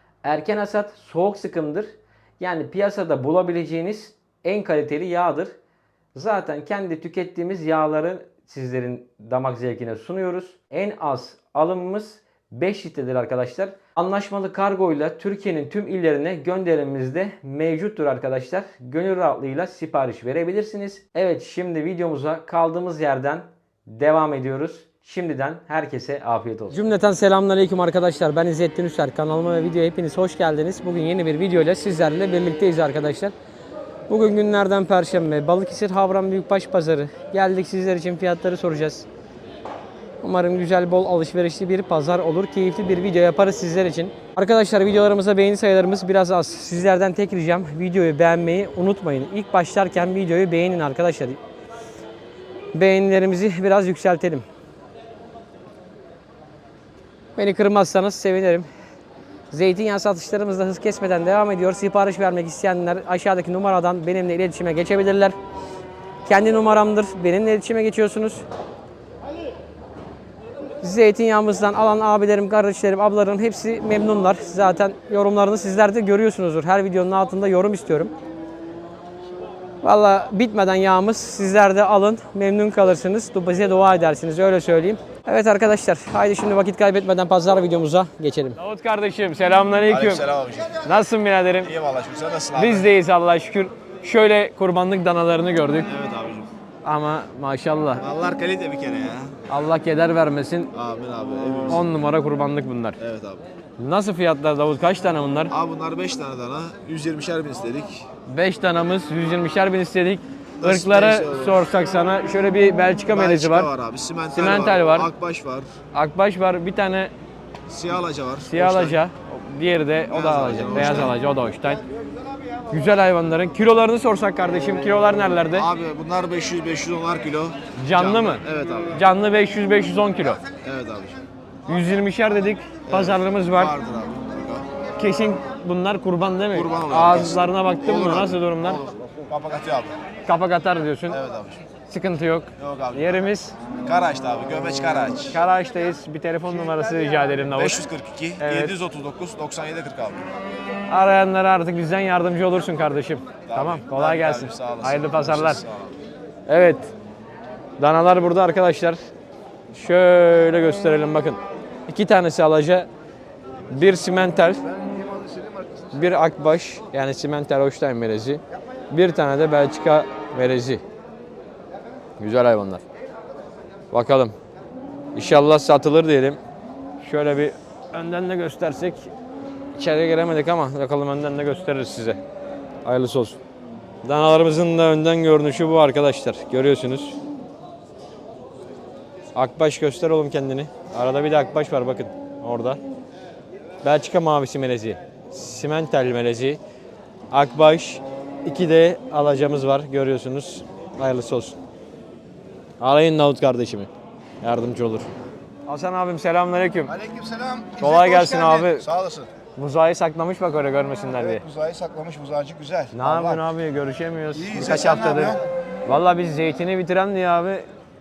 Erken hasat soğuk sıkımdır. Yani piyasada bulabileceğiniz en kaliteli yağdır. Zaten kendi tükettiğimiz yağları sizlerin damak zevkine sunuyoruz. En az alımımız 5 litredir arkadaşlar. Anlaşmalı kargoyla Türkiye'nin tüm illerine gönderimimiz de mevcuttur arkadaşlar. Gönül rahatlığıyla sipariş verebilirsiniz. Evet şimdi videomuza kaldığımız yerden devam ediyoruz. Şimdiden herkese afiyet olsun. Cümleten selamünaleyküm arkadaşlar. Ben İzzettin Üser. Kanalıma ve videoya hepiniz hoş geldiniz. Bugün yeni bir video ile sizlerle birlikteyiz arkadaşlar. Bugün günlerden Perşembe. Balıkesir Havran Büyükbaş Pazarı. Geldik sizler için fiyatları soracağız. Umarım güzel, bol alışverişli bir pazar olur. Keyifli bir video yaparız sizler için. Arkadaşlar videolarımıza beğeni sayılarımız biraz az. Sizlerden tek ricam videoyu beğenmeyi unutmayın. İlk başlarken videoyu beğenin arkadaşlar. Beğenilerimizi biraz yükseltelim. Beni kırmazsanız sevinirim. Zeytinyağı satışlarımız da hız kesmeden devam ediyor. Sipariş vermek isteyenler aşağıdaki numaradan benimle iletişime geçebilirler. Kendi numaramdır. Benimle iletişime geçiyorsunuz. Zeytinyağımızdan alan abilerim, kardeşlerim, ablalarım hepsi memnunlar. Zaten yorumlarını sizler de görüyorsunuzdur. Her videonun altında yorum istiyorum. Valla bitmeden yağımız sizler de alın, memnun kalırsınız. Bize dua edersiniz öyle söyleyeyim. Evet arkadaşlar, haydi şimdi vakit kaybetmeden pazar videomuza geçelim. Davut kardeşim, selamünaleyküm. Aleykümselam abicim. Nasılsın biraderim? İyi valla şükür. Sen nasılsın abi? Biz deyiz Allah'a şükür. Şöyle kurbanlık danalarını gördük. Evet abicim. Ama maşallah Mallar kalite bir kere ya. Allah keder vermesin. Amin abi. Evimiz. 10 numara kurbanlık bunlar. Evet abi. Nasıl fiyatlar Davut? Kaç tane bunlar? Abi bunlar 5 tane dana. 120'şer bin istedik. 5 tanemiz 120'şer bin istedik. Nasıl Irkları sorsak sana şöyle bir Belçika melezi var. var abi. Simental, Simental var. Akbaş var. Akbaş var. Bir tane Siyah alaca var. siyah alaca. Diğeri de o Beyaz da alaca, alaca. Beyaz alaca o da Holstein. Güzel hayvanların. Kilolarını sorsak kardeşim. Kilolar nerelerde? Abi bunlar 500-510'ar kilo. Canlı mı? Evet abi. Canlı 500-510 kilo. Evet abi. 120'şer dedik. Pazarlığımız var. Vardır abi. Kesin bunlar kurban değil mi? Kurban olur. Ağızlarına baktın Olur mı? abi. Nasıl durumlar? Olur. Kapak atıyor abi. Kapak atar diyorsun. Evet abi. Sıkıntı yok. Yok abi. Yerimiz Karaağaç'ta abi. Gömeç Karaağaç. Karaağaç'tayız. Bir telefon numarası rica edelim Davut. 542 Evet. 739 97 40 abi. Arayanlara artık bizden yardımcı olursun kardeşim. Tamam. Kolay Tabii, gelsin. tabii, sağ olasın. Hayırlı pazarlar. Sağ. Evet. Danalar burada arkadaşlar. Şöyle gösterelim bakın. İki tanesi alaca. Bir simental. Bir akbaş. Yani simental Holstein melezi. Bir tane de Belçika melezi. Güzel hayvanlar. Bakalım. İnşallah satılır diyelim. Şöyle bir önden de göstersek. İçeriye giremedik ama bakalım önden de gösteririz size. Hayırlısı olsun. Danalarımızın da önden görünüşü bu arkadaşlar. Görüyorsunuz. Akbaş göster oğlum kendini. Arada bir de akbaş var bakın orada. Belçika mavisi melezi. Simental melezi. Akbaş. iki de alacamız var görüyorsunuz. Hayırlısı olsun. Arayın Davut kardeşimi. Yardımcı olur. Hasan abim selamünaleyküm. Aleykümselam. Kolay İzzet, hoş gelsin geldin. abi. Sağ olasın. Buzayı saklamış bak öyle görmesinler diye. Evet, buzayı saklamış, buzağcı güzel. Ne yapıyorsun abi? Görüşemiyoruz. İyi, Birkaç sen ne haftadır. yapıyorsun? Valla biz zeytini bitiren diye abi